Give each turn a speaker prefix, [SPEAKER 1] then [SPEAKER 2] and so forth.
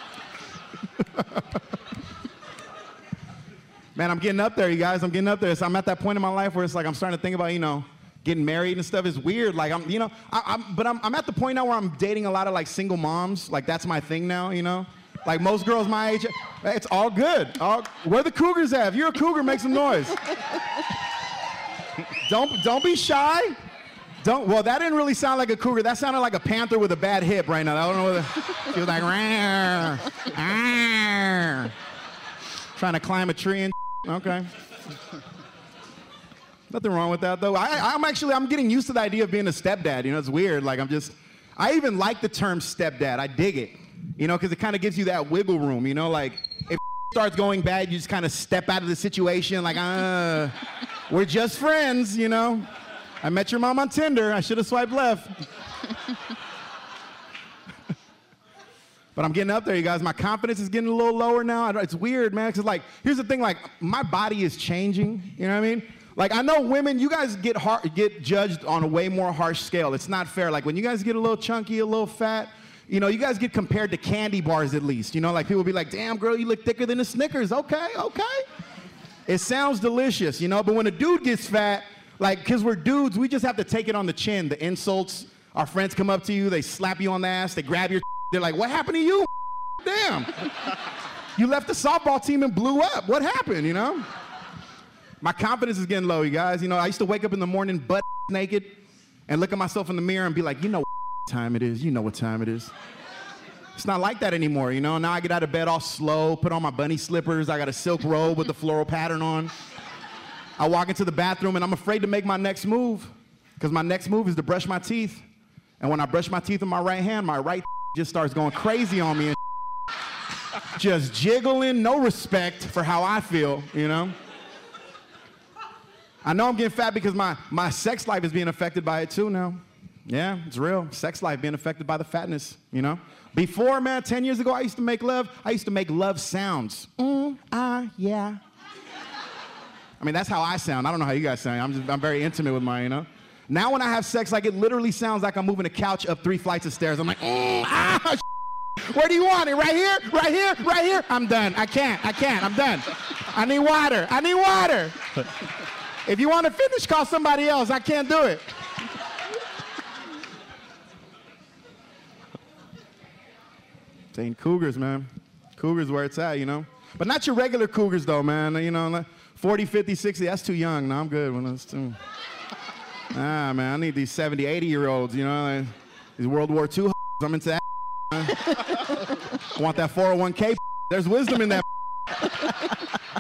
[SPEAKER 1] Man, I'm getting up there, you guys. I'm getting up there. So I'm at that point in my life where it's like I'm starting to think about, you know, getting married and stuff. It's weird. Like I'm, you know, I, I'm, but I'm, I'm at the point now where I'm dating a lot of like single moms. Like that's my thing now, you know. Like most girls my age, it's all good. All, where the cougars at? If you're a cougar, make some noise. don't don't be shy. Don't. Well, that didn't really sound like a cougar. That sounded like a panther with a bad hip right now. I don't know. Whether, she was like, "Rawr, rawr," trying to climb a tree and. Okay. Nothing wrong with that though. I, I'm actually I'm getting used to the idea of being a stepdad. You know, it's weird. Like I'm just, I even like the term stepdad. I dig it. You know, because it kind of gives you that wiggle room. You know, like if starts going bad, you just kind of step out of the situation like, uh, we're just friends, you know? I met your mom on Tinder. I should have swiped left. But I'm getting up there, you guys. My confidence is getting a little lower now. I don't- It's weird, man. Cause like, here's the thing: like, my body is changing. You know what I mean? Like, I know women, you guys get har get judged on a way more harsh scale. It's not fair. Like, when you guys get a little chunky, a little fat, you know, you guys get compared to candy bars at least. You know, like people be like, "Damn, girl, you look thicker than a Snickers." Okay, okay. It sounds delicious, you know, but when a dude gets fat, like, because we're dudes, we just have to take it on the chin. The insults, our friends come up to you, they slap you on the ass, they grab your, they're like, what happened to you? Damn. you left the softball team and blew up. What happened, you know? My confidence is getting low, you guys. You know, I used to wake up in the morning butt naked and look at myself in the mirror and be like, you know what time it is, you know what time it is. It's not like that anymore, you know? Now I get out of bed all slow, put on my bunny slippers, I got a silk robe with the floral pattern on. I walk into the bathroom and I'm afraid to make my next move because my next move is to brush my teeth. And when I brush my teeth with my right hand, my right just starts going crazy on me and just jiggling, no respect for how I feel, you know? I know I'm getting fat because my, my sex life is being affected by it too now. Yeah, it's real. Sex life being affected by the fatness, you know? Before, man, 10 years ago, I used to make love. I used to make love sounds. Mm, ah, yeah. I mean, that's how I sound. I don't know how you guys sound. I'm, just, I'm very intimate with mine, you know? Now when I have sex, like, it literally sounds like I'm moving a couch up three flights of stairs. I'm like, mm, ah, where do you want it? Right here? Right here? Right here? I'm done. I can't. I can't. I'm done. I need water. I need water. If you want to finish, call somebody else. I can't do it. Dang Cougars, man. Cougars where it's at, you know? But not your regular Cougars, though, man. You know, like 40, 50, 60, that's too young. No, I'm good when that's too. Nah, man, I need these 70, 80 year olds, you know? Like, these World War II, I'm into that. man. I want that 401k. There's wisdom in that.